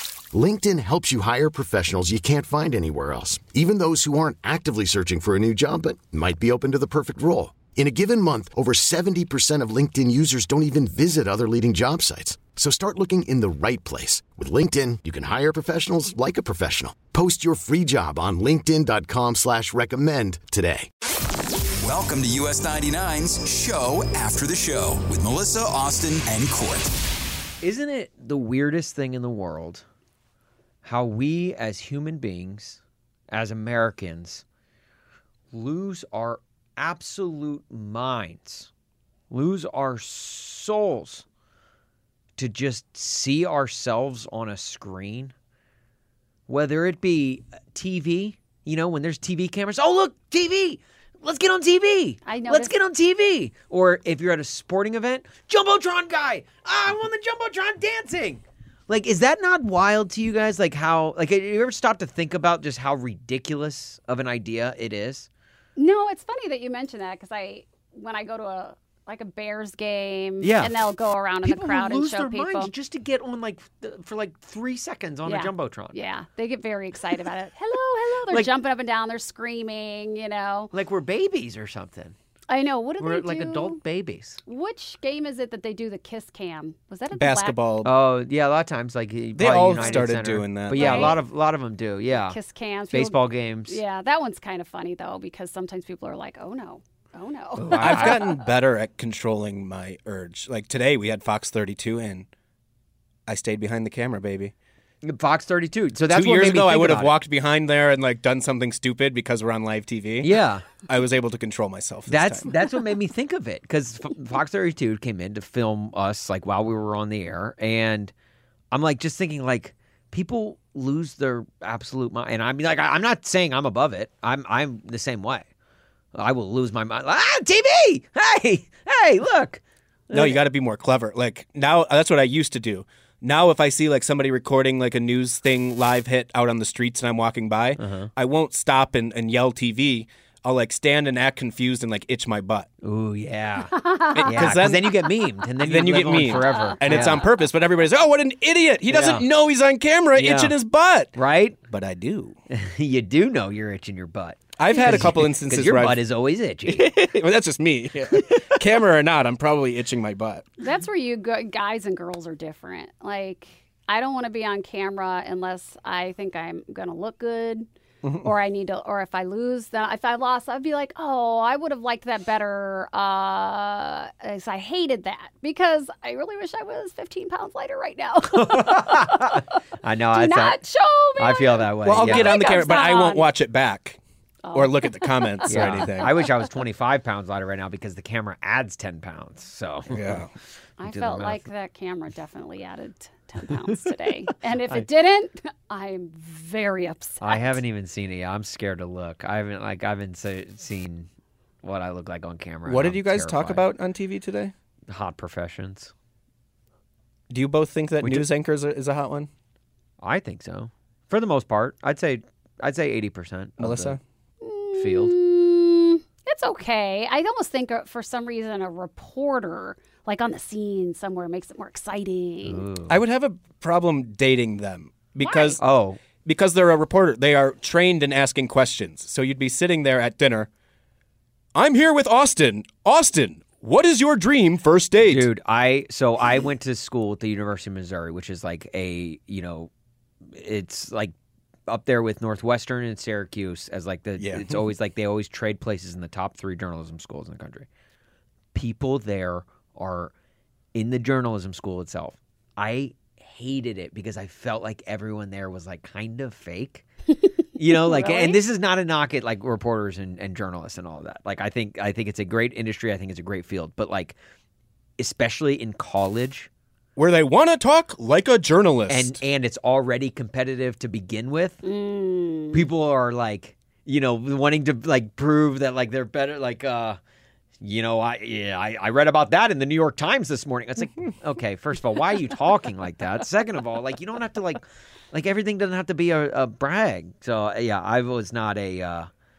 LinkedIn helps you hire professionals you can't find anywhere else, even those who aren't actively searching for a new job but might be open to the perfect role. In a given month, over 70% of LinkedIn users don't even visit other leading job sites. So start looking in the right place. With LinkedIn, you can hire professionals like a professional. Post your free job on linkedin.com/recommend slash recommend today. Welcome to US 99's Show After the Show with Melissa, Austin, and Court. Isn't it the weirdest thing in the world how we as human beings, as Americans, lose our absolute minds, lose our souls to just see ourselves on a screen? Whether it be TV, you know, when there's TV cameras, oh, look, TV! Let's get on TV. I Let's noticed- get on TV. Or if you're at a sporting event, Jumbotron guy. Ah, I want the Jumbotron dancing. Like, is that not wild to you guys? Like how like have you ever stopped to think about just how ridiculous of an idea it is? No, it's funny that you mention that because I, when I go to a like a Bears game, Yeah. and they'll go around in people the crowd who and lose show their people. minds just to get on like th- for like three seconds on Yeah. a Jumbotron. Yeah, they get very excited about it. Hello, hello! They're Like- jumping up and down. They're screaming. You know, Like we're babies or something. I know. What do We're they like do? adult babies. Which game is it that they do the kiss cam? Was that at the la- basketball. Oh yeah, a lot of times like they all started doing that, But yeah, a though. lot of a lot of them do. Yeah, kiss cams? People- baseball games. Yeah, that one's kind of funny though because sometimes people are like, "Oh no, oh no." I've gotten better at controlling my urge. Like today, we had Fox 32 in. I stayed behind the camera, baby. Fox 32. So that's Two what years made me ago, I think would have about it. walked behind there and like done something stupid because we're on live TV. Yeah, I was able to control myself. This that's time. that's what made me think of it because Fox 32 came in to film us like while we were on the air, and I'm like just thinking like people lose their absolute mind, and I'm like I- I'm not saying I'm above it. I'm I'm the same way. I will lose my mind. Ah, TV. Hey, hey, look. no. uh, You got to be more clever. Like now, that's what I used to do. Now, if I see like somebody recording like a news thing live hit out on the streets and I'm walking by, Uh-huh. I won't stop and, and yell TV. I'll like stand and act confused and like itch my butt. Ooh, yeah. Because Yeah, 'cause then, you get memed, and then you, then you live get on memed. forever, and it's Yeah. on purpose. But everybody's, oh, what an idiot! He doesn't Yeah. know he's on camera, Yeah. itching his butt. right. But I do. you do know you're itching your butt. I've had a couple Because instances your where butt I've- is always itchy. well, that's just me. camera or not, I'm probably itching my butt. That's where you go, guys and girls are different. Like I don't want to be on camera unless I think I'm gonna look good, Mm-hmm. or I need to, or if I lose, then if I lost, I'd be like, oh, I would have liked that better. Uh, as I hated that because I really wish I was 15 pounds lighter right now. Do I know. I not thought, show me. I feel that way. Well, I'll yeah. get on the Here camera, comes but I won't Don. watch it back or look at the comments or Yeah. anything. I wish I was 25 pounds lighter right now because the camera adds 10 pounds. So yeah. I do the felt math. like that camera definitely added 10 pounds today, and if it didn't, I'm very upset. I haven't even seen it. Yet. I'm scared to look. I haven't like I haven't se- seen what I look like on camera. What and did you I'm guys talk terrified. about on TV today? Hot professions. Do you both think that We news anchors are, is a hot one, I think so. For the most part, I'd say I'd say 80 percent. Melissa? Field. Mm, it's okay. I almost think uh, for some reason a reporter, like on the scene somewhere, makes it more exciting. I would have a problem dating them because Oh, because they're a reporter they are trained in asking questions so you'd be sitting there at dinner i'm here with austin austin what is your dream first date Dude, I so I went to school at the University of Missouri, which is like a you know, it's like up there with Northwestern and Syracuse as like the Yeah. it's always like they always trade places in the top three journalism schools in the country. People there are in the journalism school itself. I hated it because I felt like everyone there was like kind of fake. You know, like, Really? and this is not a knock at like reporters and, and journalists and all of that. Like, I think I think it's a great industry. I think it's a great field, but like, especially in college, Where they want to talk like a journalist. and and it's already competitive to begin with. Mm. People are like, you know, wanting to like prove that like they're better. Like, uh, you know, I yeah, I, I read about that in the New York Times this morning. It's like, hmm, okay, first of all, why are you talking like that? Second of all, like you don't have to like, like everything doesn't have to be a, a brag. So uh, yeah, I was not a. Uh,